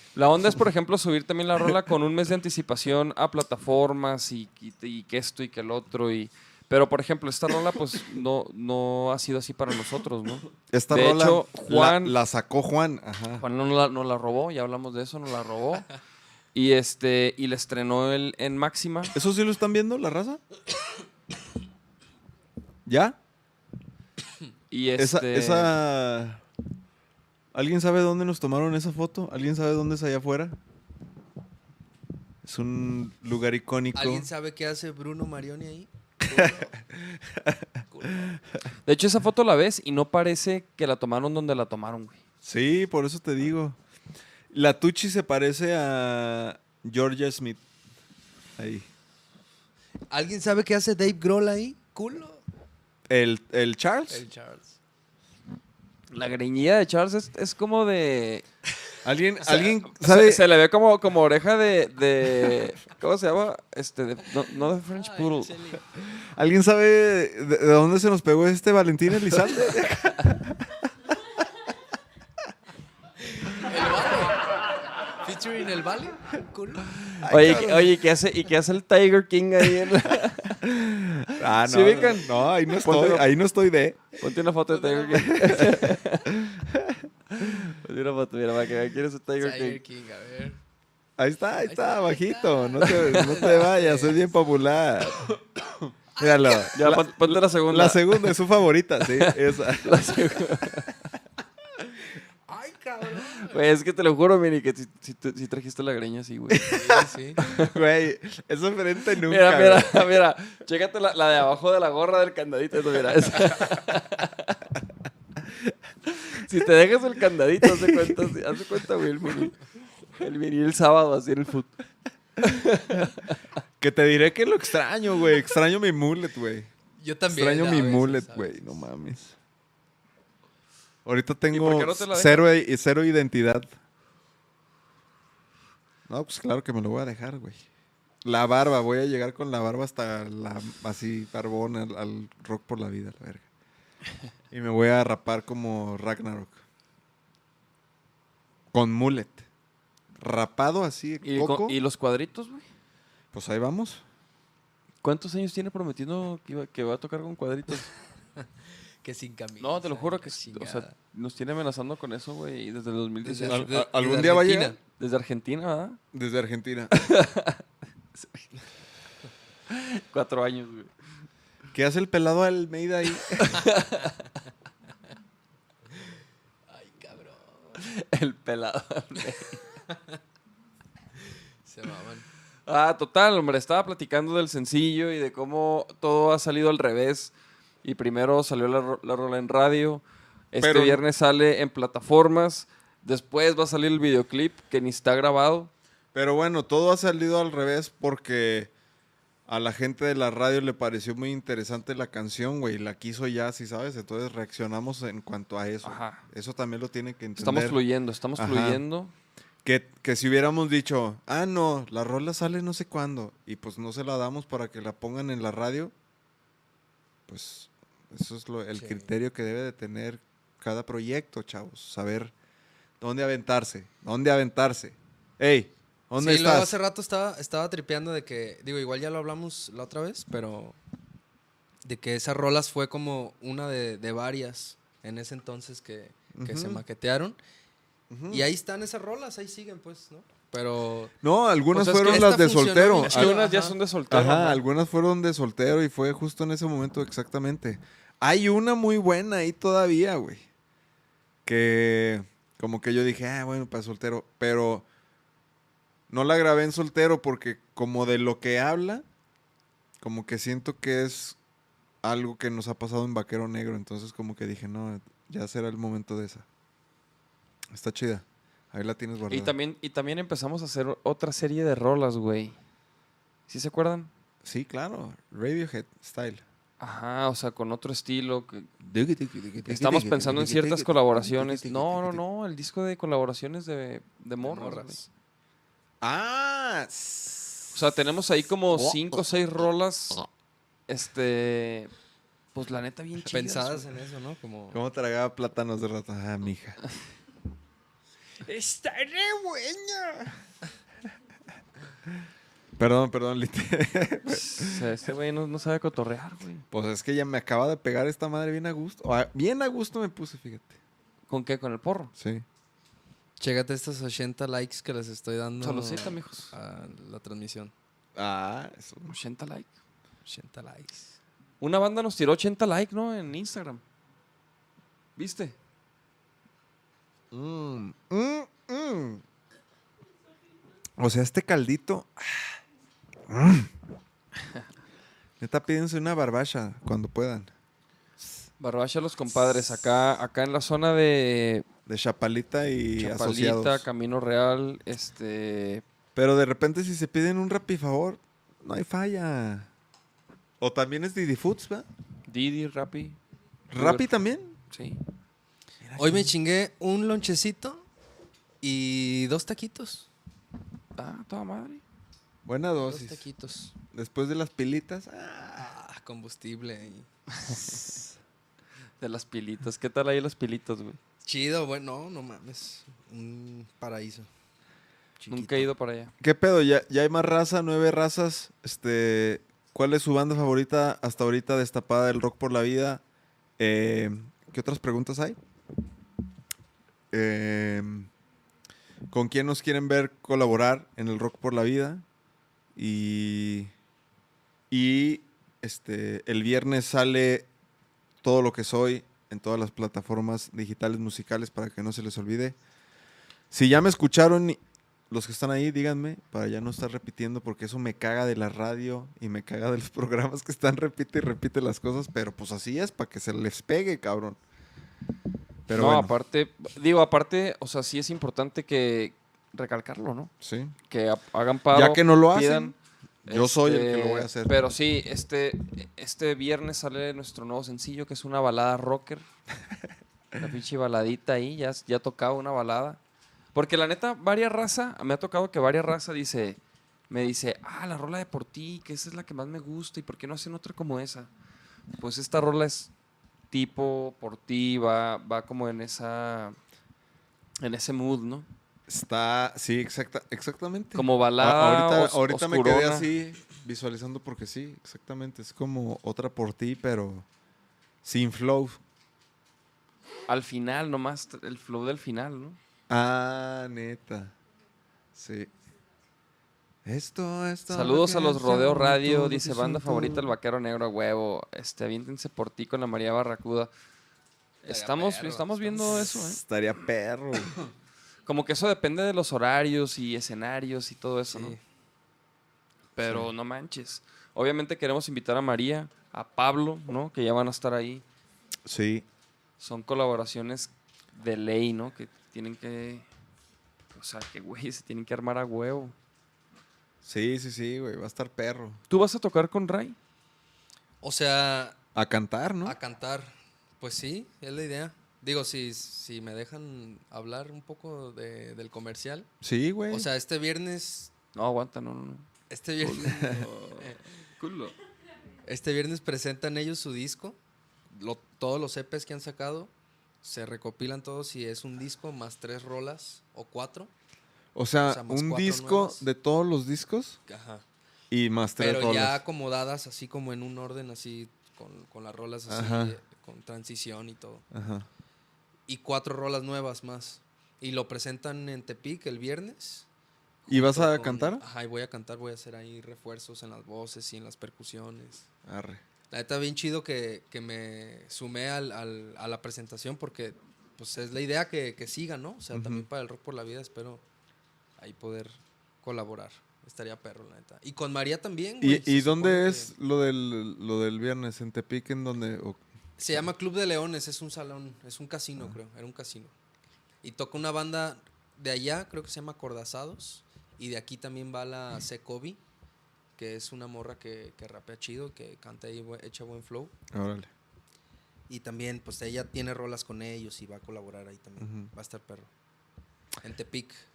La onda es, por ejemplo, subir también la rola con un mes de anticipación a plataformas y, y- y que esto y que el otro. Y, pero, por ejemplo, esta rola pues no, no ha sido así para nosotros, ¿no? Esta De rola hecho, la- Juan- la, sacó Juan. Ajá. Juan no la, no la robó, ya hablamos de eso, no la robó. Y, este, y la estrenó él en Máxima. ¿Eso sí lo están viendo, la raza? ¿Ya? Y Esa, este, esa- ¿Alguien sabe dónde nos tomaron esa foto? ¿Alguien sabe dónde es allá afuera? Es un lugar icónico. ¿Alguien sabe qué hace Bruno Marioni ahí? De hecho, esa foto la ves y no parece que la tomaron donde la tomaron, güey. Sí, por eso te digo. La Tucci se parece a Georgia Smith. Ahí. ¿Alguien sabe qué hace Dave Grohl ahí? Culo. El, el Charles. El Charles. La greñida de Charles es, es como de... ¿Alguien, alguien Se, sabe? se le ve como, como oreja de, de- ¿Cómo se llama? Este, de- no, no de French Poodle. ¿Alguien sabe de, de dónde se nos pegó este Valentín Elizalde? ¿El Vale? ¿Featuring el Vale? Culo. Oye, ¿qué- oye, ¿y ¿qué hace, ¿y qué hace el Tiger King ahí? en la- ah, ¿Se ubican? No, ahí no Ponte estoy. la- Ahí no estoy de. Ponte una foto de Tiger King. Ponte una foto, mira, para que vean quién es el Tiger, Tiger King. King, a ver. Ahí está, ahí está, está, ahí bajito. No te, no te vayas, es bien popular. Míralo. Ya, la, pon- ponte la segunda. la segunda es su favorita, sí. Esa. Ay, cabrón. Güey, es que te lo juro, Mini, que si, si tú- si trajiste la greña así, güey. Sí, sí. Güey, esa frente nunca. Mira, güey. mira, mira. Chécate la, la de abajo de la gorra del candadito. eso, mira, esa. si te dejas el candadito, hace cuenta, sí, hace cuenta, güey, el Mini. El Mini el sábado, así en el fútbol. Que te diré que lo extraño, güey. Extraño mi mullet, güey. Yo también. Extraño a mi veces, mullet, a güey. veces. No mames. Ahorita por tengo qué no te la dejas? cero, i- cero identidad. No, pues claro que me lo voy a dejar, güey. La barba, voy a llegar con la barba hasta la así barbón al, al rock por la vida, la verga. Y me voy a rapar como Ragnarok. Con mullet. Rapado así, ¿Y, coco. con- y los cuadritos, güey? Pues ahí vamos. ¿Cuántos años tiene prometiendo que, iba- que va a tocar con cuadritos? Que sin camisa. No, te lo juro que la sí. O chingada. sea, nos tiene amenazando con eso, güey, y desde el 2018. Desde- Al- Desde, de- a- algún desde día va a Argentina. llegar. Argentina, ¿verdad? Desde Argentina. Cuatro años, güey. ¿Qué hace el pelado Almeida ahí? Ay, cabrón. El pelado. Se maman. Ah, total, hombre, estaba platicando del sencillo y de cómo todo ha salido al revés. Y primero salió la, ro- la rola en radio, este Pero- viernes sale en plataformas, después va a salir el videoclip que ni está grabado. Pero bueno, todo ha salido al revés porque a la gente de la radio le pareció muy interesante la canción, güey. La quiso ya, si sabes. Entonces reaccionamos en cuanto a eso. Ajá. Eso también lo tiene que entender. Estamos fluyendo, estamos Ajá. fluyendo. que, que si hubiéramos dicho, ah, no, la rola sale no sé cuándo. Y pues no se la damos para que la pongan en la radio. Pues eso es lo- el Sí. criterio que debe de tener cada proyecto, chavos. Saber dónde aventarse. ¿Dónde aventarse? Ey, ¿dónde sí, estás? luego hace rato estaba, estaba tripeando de que, digo, igual ya lo hablamos la otra vez, pero de que esas rolas fue como una de, de varias en ese entonces que, que se Ujú. maquetearon. Ujú. Y ahí están esas rolas, ahí siguen, pues, ¿no? Pero No, algunas Pues es que fueron esta las de funcionó soltero. bien Es Es que que- unas ya ajá. son de soltero. Ajá, ¿no? algunas fueron de soltero y fue justo en ese momento exactamente. Hay una muy buena ahí todavía, güey. Que como que yo dije, ah, bueno, para soltero. Pero no la grabé en soltero porque como de lo que habla, como que siento que es algo que nos ha pasado en Vaquero Negro. Entonces como que dije, no, ya será el momento de esa. Está chida. Ahí la tienes guardada. Y también, y también empezamos a hacer otra serie de rolas, güey. ¿Sí se acuerdan? Sí, claro. Radiohead Style. Ajá, o sea, con otro estilo. que- Estamos pensando en ciertas colaboraciones. No, no, no, el disco de colaboraciones de, de morras. güey. morras. Ah. O sea, tenemos ahí como cinco o seis rolas. Ah. Este. Pues la neta, bien chidas. Pensadas en eso, ¿no? Como ¿Cómo tragaba plátanos de rato? Ah, mija. Está re buena. Perdón, perdón, literal. Este güey no, no sabe cotorrear, güey. Pues es que ya me acaba de pegar esta madre bien a gusto. O a- Bien a gusto me puse, fíjate. ¿Con qué? ¿Con el porro? Sí. Chécate estos 80 likes que les estoy dando Solocita, mijos. a la transmisión. Ah, eso. 80 likes. 80 likes. Una banda nos tiró 80 likes, ¿no? En Instagram. ¿Viste? Mm, mm, mm. O sea, este caldito. ah, mm. Neta, pídense una barbacha cuando puedan. Barbacha los compadres. Acá, acá en la zona de De chapalita y asociados. Chapalita, Camino Real, este. Pero de repente, si se piden un rapifavor, no hay falla. O también es Didi Foods, ¿verdad? Didi, Rappi. ¿Rapi también? Sí. Hoy me chingué un lonchecito y dos taquitos. Ah, toda madre. Buena Dos dosis. taquitos. Después de las pilitas. ah, Ah, combustible. y- De las pilitas. ¿Qué tal ahí las pilitas, güey? Chido, bueno, no, no mames. Un paraíso. Nunca he ido para allá. ¿Qué pedo? Ya, ya hay más raza, nueve razas. Este, ¿Cuál es su banda favorita hasta ahorita destapada del rock por la vida? Eh, ¿Qué otras preguntas hay? Eh, ¿Con quién nos quieren ver colaborar en el rock por la vida? Y, y este, el viernes sale todo lo que soy en todas las plataformas digitales musicales para que no se les olvide. Si ya me escucharon los que están ahí, díganme, para ya no estar repitiendo, porque eso me caga de la radio y me caga de los programas que están repite y repite las cosas, pero pues así es, para que se les pegue, cabrón. Pero no, bueno, aparte, digo, aparte, o sea, sí es importante que recalcarlo, ¿no? sí. Que ha- hagan paro. ya que no lo hacen, pidan, yo soy el que lo este, voy a hacer. Pero sí, este, este viernes sale nuestro nuevo sencillo, que es una balada rocker. Una pinche baladita ahí, ya, ya tocaba una balada. Porque la neta, varias raza, me ha tocado que varias raza dice, me dice, ah, la rola de por ti, que esa es la que más me gusta, ¿y por qué no hacen otra como esa? Pues esta rola es tipo por ti, va, va como en esa, en ese mood, ¿no? Está, sí, exacta, exactamente. Como A- balada. ahorita os- ahorita me quedé oscurona. así visualizando porque sí, exactamente. Es como otra por ti, pero sin flow. Al final, nomás t- el flow del final, ¿no? Ah, neta. Sí. Esto, esto. Saludos a los Rodeo Radio, dice banda favorita el vaquero. vaquero negro a huevo. Este, aviéntense por ti con la María Barracuda. Estamos, perro, estamos viendo eso, ¿eh? Estaría perro. Como que eso depende de los horarios y escenarios y todo eso, ¿no? Sí. Pero no manches. Obviamente queremos invitar a María, a Pablo, ¿no? Que ya van a estar ahí. sí. Son colaboraciones de ley, ¿no? Que tienen que. O sea, que güey, se tienen que armar a huevo. Sí, sí, sí, güey. Va a estar perro. ¿Tú vas a tocar con Ray? O sea, A cantar, ¿no? a cantar. Pues sí, es la idea. Digo, si, si me dejan hablar un poco de- del comercial. Sí, güey. O sea, este viernes. No, aguanta, no, no, no. Este viernes. Culo. Este viernes presentan ellos su disco. Lo- todos los EPs que han sacado se recopilan todos y es un disco más tres rolas o cuatro. o sea, o sea, más un cuatro disco nuevas. de todos los discos Ajá. y más tres Pero ya rolas. acomodadas así como en un orden, así con, con las rolas así, Ajá. eh, con transición y todo. Ajá. Y cuatro rolas nuevas más. Y lo presentan en Tepic el viernes. ¿Y vas junto a con- cantar? Ajá, y voy a cantar, voy a hacer ahí refuerzos en las voces y en las percusiones. Arre. La neta, bien chido que, que me sumé al, al- a la presentación porque pues es la idea que, que siga, ¿no? O sea, también para el Rock por la Vida espero ahí poder colaborar. Estaría perro, la neta. Y con María también. güey, se ¿Y, y supone dónde que- es lo del, lo del viernes? ¿En Tepic? ¿En donde? Se llama Club de Leones, es un salón, es un casino, Ah. creo, era un casino. Y toca una banda Mm. de allá, creo que se llama Cordazados, y de aquí también va la Secovi, que es una morra que, que rapea chido, que canta y bu- echa buen flow. Órale. Y también, pues ella tiene rolas con ellos y va a colaborar ahí también. Ujú. Va a estar perro. En Tepic.